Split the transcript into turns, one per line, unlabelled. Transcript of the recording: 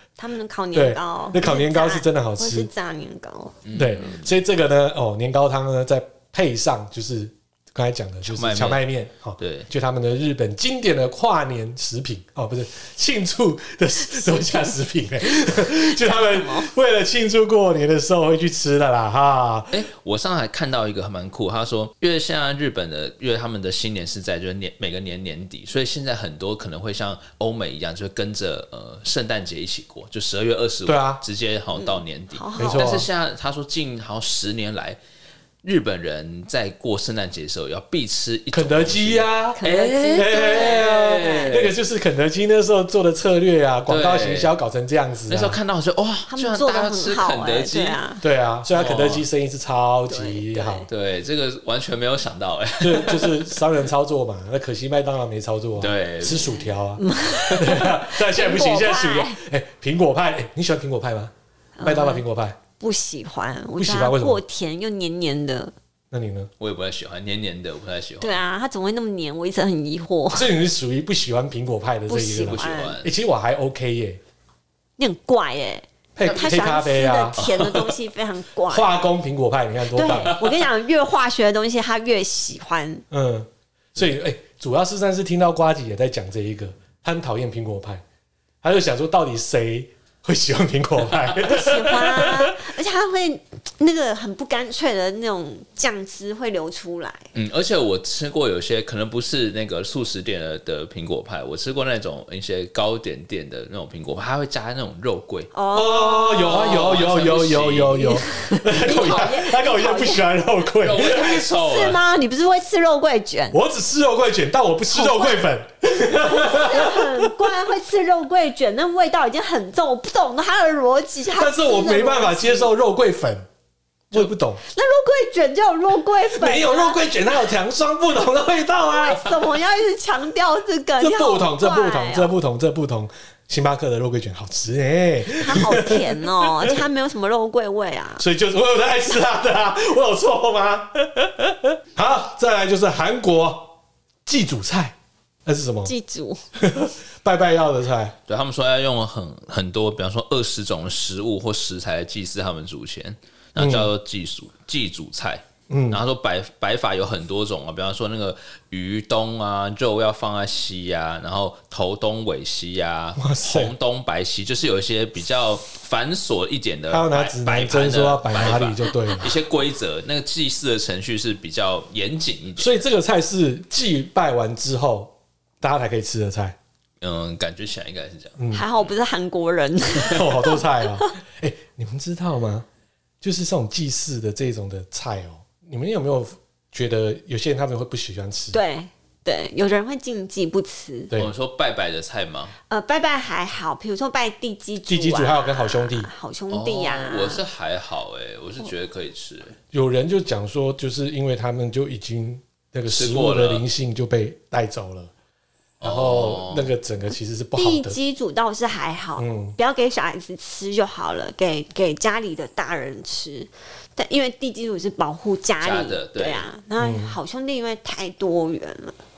他们的烤
对
年糕，，
那烤年糕是真
的
的好
或
吃
是。炸年糕，
嗯
对，所以这个呢，哦，年糕汤呢，再配上就是刚才讲的，就
荞
是
麦面
荞麦面，哦，
对
就他们的日本经典的跨年食品，哦，不是庆祝的楼下食品 嘞，就他们为了庆祝过年的时候会去吃的啦，哈，
哎、我上次还看到一个还蛮酷，他说，因为现在日本的，因为他们的新年是在就是年每个年年底，所以现在很多可能会像欧美一样，就跟着呃圣诞节一起过，就十二月二十五，
对啊
直接好像啊到年底。
好
没
好
错，
但是现在他说，近好像十年来，日本人在过圣诞节的时候要必吃一种
肯德基呀、
肯德基
哎
对
那个就是肯德基那时候做的策略啊，广告
对
行销搞成这样子、
那时候
啊。
看到说哇，
他
居
们
然
做
大家
的
吃
很
肯
好哎、
德基，
对啊，
对啊，所以它肯德基生意是超级
对
好，
哦对这个完全没有想到哎、
就就是商人操作嘛，那可惜麦当劳没操作啊，
对
吃薯条啊， 对啊但现在不行，
苹果
现在
派
薯条，哎，苹果派，哎你喜欢苹果派吗？麦当劳苹果派，
不喜欢，我
不喜
觉
欢
得它
为什么
过甜又黏黏的，
那你呢？
我也不太喜欢，黏黏的我不太喜欢，
对啊，它怎么会那么黏？我一直很疑惑，
所以你是属于不喜欢苹果派的这
不喜
一个
不
吗
喜欢
哎，。其实我还 OK 耶，
你很怪哎、
配
他
配
喜
咖
欢吃
啡
的
啊，
甜的东西非常 怪。
化工苹果派，你看多
对
棒，，
我跟你讲，越化学的东西他越喜欢。
嗯，所以哎、主要是但是听到瓜姐也在讲这一个，她很讨厌苹果派，她就想说到底谁会喜欢苹果派？
喜欢啊， 而且它会那个很不干脆的那种酱汁会流出来，
嗯，而且我吃过有些可能不是那个素食店的的苹果派，我吃过那种一些糕点店的那种苹果派，它会加那种肉桂。
哦，有啊，有有有有有有，她跟我一样，她跟我一样不喜欢 肉桂
肉，桂太臭
啊
是
了，
吗？你不是会吃肉桂卷？
我只吃肉桂卷，但我不吃肉桂粉。
很怪，会吃肉桂卷，那味道已经很重，我不懂它的逻辑。它
但是我
吃的
没办法
逻辑
接。受肉桂粉，我也不懂，
那肉桂卷就有肉桂粉、啊
没有肉，桂卷它有糖霜不同的味道啊
为，什么要一直强调这 个？
这
你好
不同，这不同，
怪
这
哦
不同，这不同。星巴克的肉桂卷好吃哎、
它好甜哦，而且它没有什么肉桂味啊。
所以就是我有在爱吃辣的啊，我有错吗？ 好，再来就是韩国祭祖菜，那是什么？
记住，
拜拜要的菜，
对他们说要用很很多，比方说二十种食物或食材来祭祀他们祖先，
嗯
然后叫做祭祖祭祖菜。嗯，然后说摆摆法有很多种啊，比方说那个鱼东啊，肉要放在西呀、然后头东尾西呀、
哇塞
红东白西，就是有一些比较繁琐一点的
他要拿
摆
指
摆
南
盘
针说要
的
摆
摆
哪
法
里就对了。
一些规则，那个祭祀的程序是比较严谨一点。
所以这个菜是祭拜完之后大家才可以吃的菜，
嗯，感觉起来应该是这样。
嗯
还好我不是韩国人。
哦，好多菜啊！ 哎、你们知道吗？就是这种祭祀的这种的菜哦，你们有没有觉得有些人他们会不喜欢吃？
对对，有的人会禁忌不吃。
对
我们哦说拜拜的菜吗？
呃，拜拜还好，比如说拜地基主、啊、
地基主还有跟好兄弟
好兄弟啊呀、
哦我是还好哎、我是觉得可以吃、
有人就讲说，就是因为他们就已经那个食
吃
物
过了
的灵性就被带走了，
哦
然后那个整个其实是不好
地
的。
基主倒是还好，
嗯
不要给小孩子吃就好了，给给家里的大人吃。但因为地基主是保护家
家
里，
的对
啊。那
嗯
好兄弟因为太多元了，